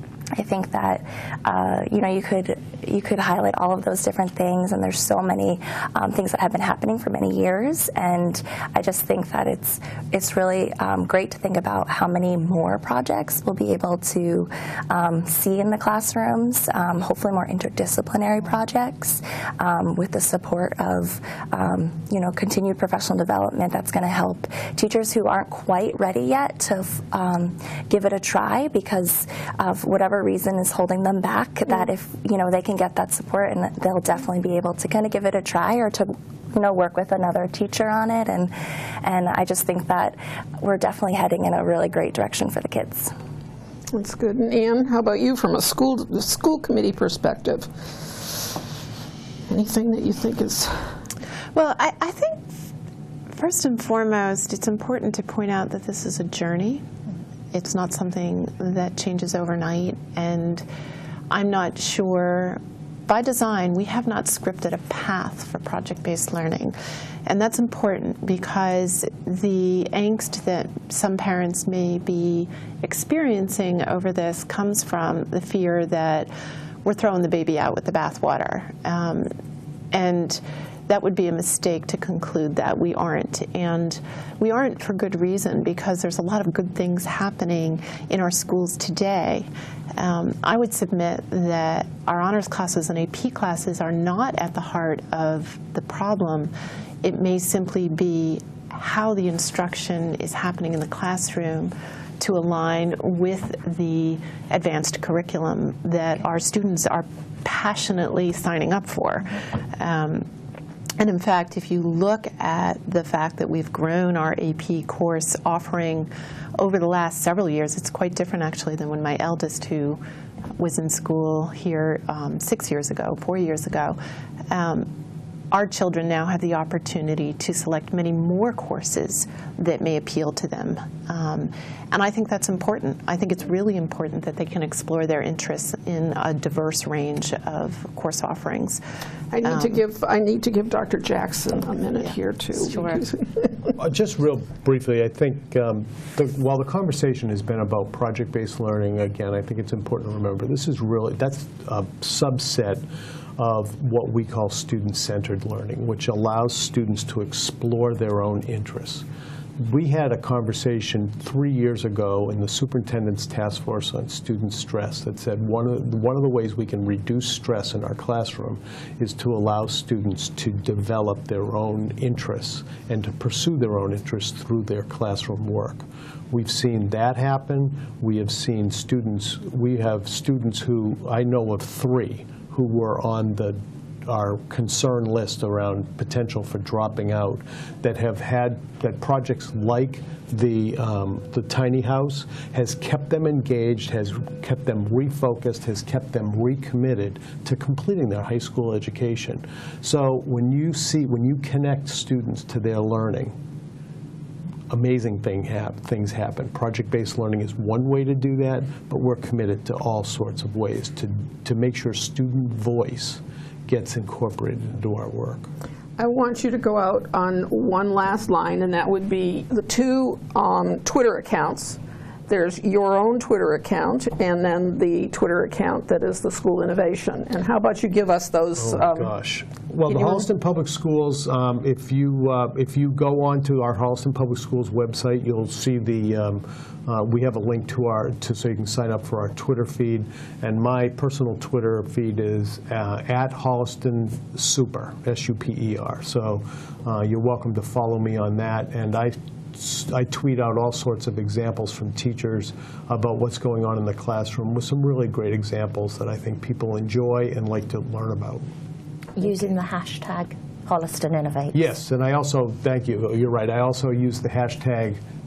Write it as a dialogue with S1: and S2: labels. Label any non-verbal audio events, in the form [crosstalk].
S1: I think that uh, you know you could you could highlight all of those different things, and there's so many um, things that have been happening for many years, and I just think that it's it's really um, great to think about how many more projects we'll be able to um, see in the classrooms. Um, hopefully, more interdisciplinary projects um, with the support of you know continued professional development. That's going to help teachers who aren't quite ready yet to give it a try because of whatever reason is holding them back. Mm-hmm. That if you know they can get that support, and they'll definitely be able to kind of give it a try or to you know work with another teacher on it. And and I just think that we're definitely heading in a really great direction for the kids.
S2: That's good. And Anne, how about you from a school school committee perspective? Anything that you think is
S3: well, I, I think first and foremost, it's important to point out that this is a journey It's not something that changes overnight, and I'm not sure. By design, we have not scripted a path for project-based learning. And that's important because the angst that some parents may be experiencing over this comes from the fear that we're throwing the baby out with the bathwater. Um, and that would be a mistake to conclude that we aren't. And we aren't for good reason because there's a lot of good things happening in our schools today. Um, I would submit that our honors classes and AP classes are not at the heart of the problem. It may simply be how the instruction is happening in the classroom to align with the advanced curriculum that our students are passionately signing up for. Um, and in fact, if you look at the fact that we've grown our AP course offering over the last several years, it's quite different actually than when my eldest, who was in school here um, six years ago, four years ago, um, our children now have the opportunity to select many more courses that may appeal to them. Um, and I think that's important. I think it's really important that they can explore their interests in a diverse range of course offerings.
S2: I need to give, I need to give Dr. Jackson a minute here, too.
S3: Sure. [laughs]
S4: Uh, Just real briefly, I think um, the, while the conversation has been about project-based learning, again, I think it's important to remember this is really that's a subset of what we call student-centered learning, which allows students to explore their own interests. We had a conversation three years ago in the superintendent's task force on student stress that said one of, the- one of the ways we can reduce stress in our classroom is to allow students to develop their own interests and to pursue their own interests through their classroom work. We've seen that happen. We have seen students, we have students who, I know of three, who were on the our concern list around potential for dropping out that have had that projects like the um, the tiny house has kept them engaged, has kept them refocused, has kept them recommitted to completing their high school education. So when you see when you connect students to their learning, amazing thing hap- things happen. Project-based learning is one way to do that, but we're committed to all sorts of ways to, to make sure student voice gets incorporated into our work.
S2: I want you to go out on one last line, and that would be the two um, Twitter accounts. There's your own Twitter account, and then the Twitter account that is the School Innovation. And how about you give us those?
S4: Oh,
S2: um,
S4: gosh. Well, the Holliston Public Schools, um, if you, uh, if you go onto our Holliston Public Schools website, you'll see the, um, uh, we have a link to our, to, so you can sign up for our Twitter feed. And my personal Twitter feed is uh, at Holliston Super, S-U-P-E-R. So uh, you're welcome to follow me on that. And I I tweet out all sorts of examples from teachers about what's going on in the classroom with some really great examples that I think people enjoy and like to learn about.
S5: Using the hashtag Holliston Innovates.
S4: Yes, and I also, thank you, you're right, I also use the hashtag